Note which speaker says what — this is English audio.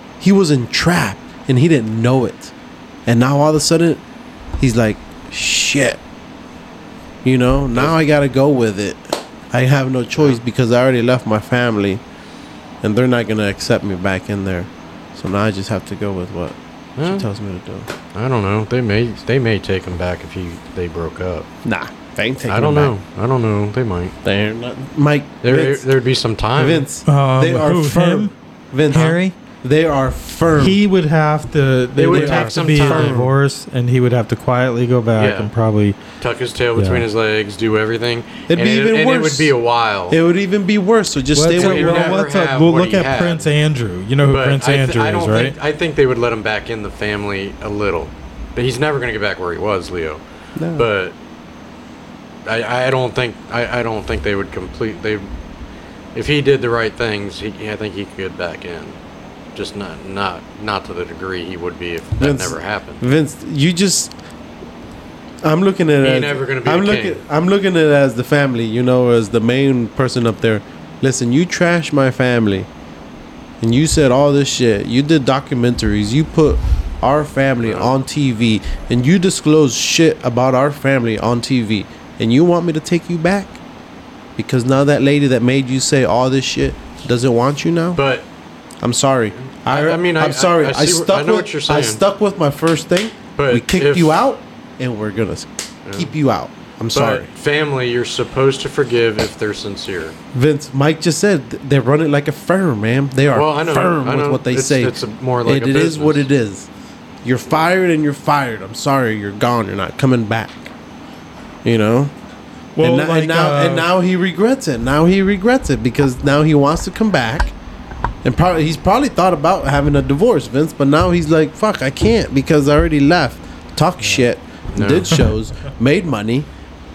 Speaker 1: he was entrapped and he didn't know it. And now all of a sudden, he's like, shit. You know, now I gotta go with it. I have no choice because I already left my family and they're not gonna accept me back in there. So now I just have to go with what
Speaker 2: Eh,
Speaker 1: she tells me to do.
Speaker 2: I don't know. They may they may take him back if he they broke up.
Speaker 1: Nah, they ain't taking
Speaker 2: I don't
Speaker 1: it back.
Speaker 2: know. I don't know. They might.
Speaker 1: They're not. Mike,
Speaker 2: There
Speaker 1: Vince,
Speaker 2: there'd be some time.
Speaker 1: Vince,
Speaker 3: Um,
Speaker 1: they are
Speaker 3: who,
Speaker 1: firm.
Speaker 3: him?
Speaker 1: Vince,
Speaker 3: Harry?
Speaker 1: they are firm.
Speaker 3: He would have to. They,
Speaker 2: would
Speaker 3: would,
Speaker 2: take
Speaker 3: have to
Speaker 2: some
Speaker 3: be
Speaker 2: time.
Speaker 3: divorced, and he would have to quietly go back
Speaker 2: Yeah.
Speaker 3: and probably.
Speaker 2: Tuck his tail between
Speaker 3: Yeah.
Speaker 2: his legs, do everything.
Speaker 1: It'd
Speaker 2: and
Speaker 1: be
Speaker 2: it,
Speaker 1: even
Speaker 2: and it
Speaker 1: worse.
Speaker 2: would be a while.
Speaker 1: it would even be worse. So just
Speaker 3: Let's-
Speaker 1: stay
Speaker 2: what
Speaker 1: with
Speaker 2: you
Speaker 3: well,
Speaker 2: have.
Speaker 3: let's
Speaker 2: Never
Speaker 3: up-
Speaker 2: have
Speaker 3: we'll
Speaker 2: what
Speaker 3: look
Speaker 2: he
Speaker 3: at
Speaker 2: had.
Speaker 3: Prince Andrew. You know who
Speaker 2: But
Speaker 3: Prince
Speaker 2: I, th-
Speaker 3: Andrew
Speaker 2: I don't
Speaker 3: is, right?
Speaker 2: think I think they would let him back in the family a little, but he's never going to get back where he was, Leo.
Speaker 1: No.
Speaker 2: But I, I don't think I, I don't think they would complete they. If he did the right things, he, I think he could get back in. Just not not not to the degree he would be if that
Speaker 1: Vince-
Speaker 2: never happened.
Speaker 1: Vince, you just. I'm looking at it.
Speaker 2: He
Speaker 1: as,
Speaker 2: never gonna be
Speaker 1: I'm
Speaker 2: the
Speaker 1: looking.
Speaker 2: king.
Speaker 1: I'm looking at it as the family, you know, as the main person up there. Listen, you trash my family, and you said all this shit. You did documentaries. You put our family on TV, and you disclose shit about our family on TV. And you want me to take you back because now that lady that made you say all this shit doesn't want you now.
Speaker 2: But
Speaker 1: I'm sorry. I,
Speaker 2: I- I
Speaker 1: I
Speaker 2: mean,
Speaker 1: mean,
Speaker 2: I-
Speaker 1: I'm sorry.
Speaker 2: I-
Speaker 1: I,
Speaker 2: I see wh-
Speaker 1: stuck
Speaker 2: I know
Speaker 1: with
Speaker 2: what you're
Speaker 1: I
Speaker 2: saying.
Speaker 1: stuck with my first thing.
Speaker 2: But
Speaker 1: we kicked
Speaker 2: if-
Speaker 1: you out, and we're gonna s- keep you out. I'm
Speaker 2: but
Speaker 1: sorry,
Speaker 2: family, you're supposed to forgive if they're sincere.
Speaker 1: Vince. Mike just said th- they run it like a firm, man. They are
Speaker 2: Well, I know-
Speaker 1: firm
Speaker 2: I know.
Speaker 1: with what they
Speaker 2: It's-
Speaker 1: say.
Speaker 2: it's a- more like
Speaker 1: And it
Speaker 2: a
Speaker 1: is what it
Speaker 2: business.
Speaker 1: is. You're fired and you're fired. I'm sorry. You're gone. You're not coming back. You know.
Speaker 3: Well,
Speaker 1: and, no- and
Speaker 3: like,
Speaker 1: now
Speaker 3: uh,
Speaker 1: and now he regrets it. Now he regrets it because now he wants to come back, and probably he's probably thought about having a divorce, Vince. But now he's like, "Fuck, I can't because I already left, talked shit,
Speaker 2: No.
Speaker 1: did shows, made money."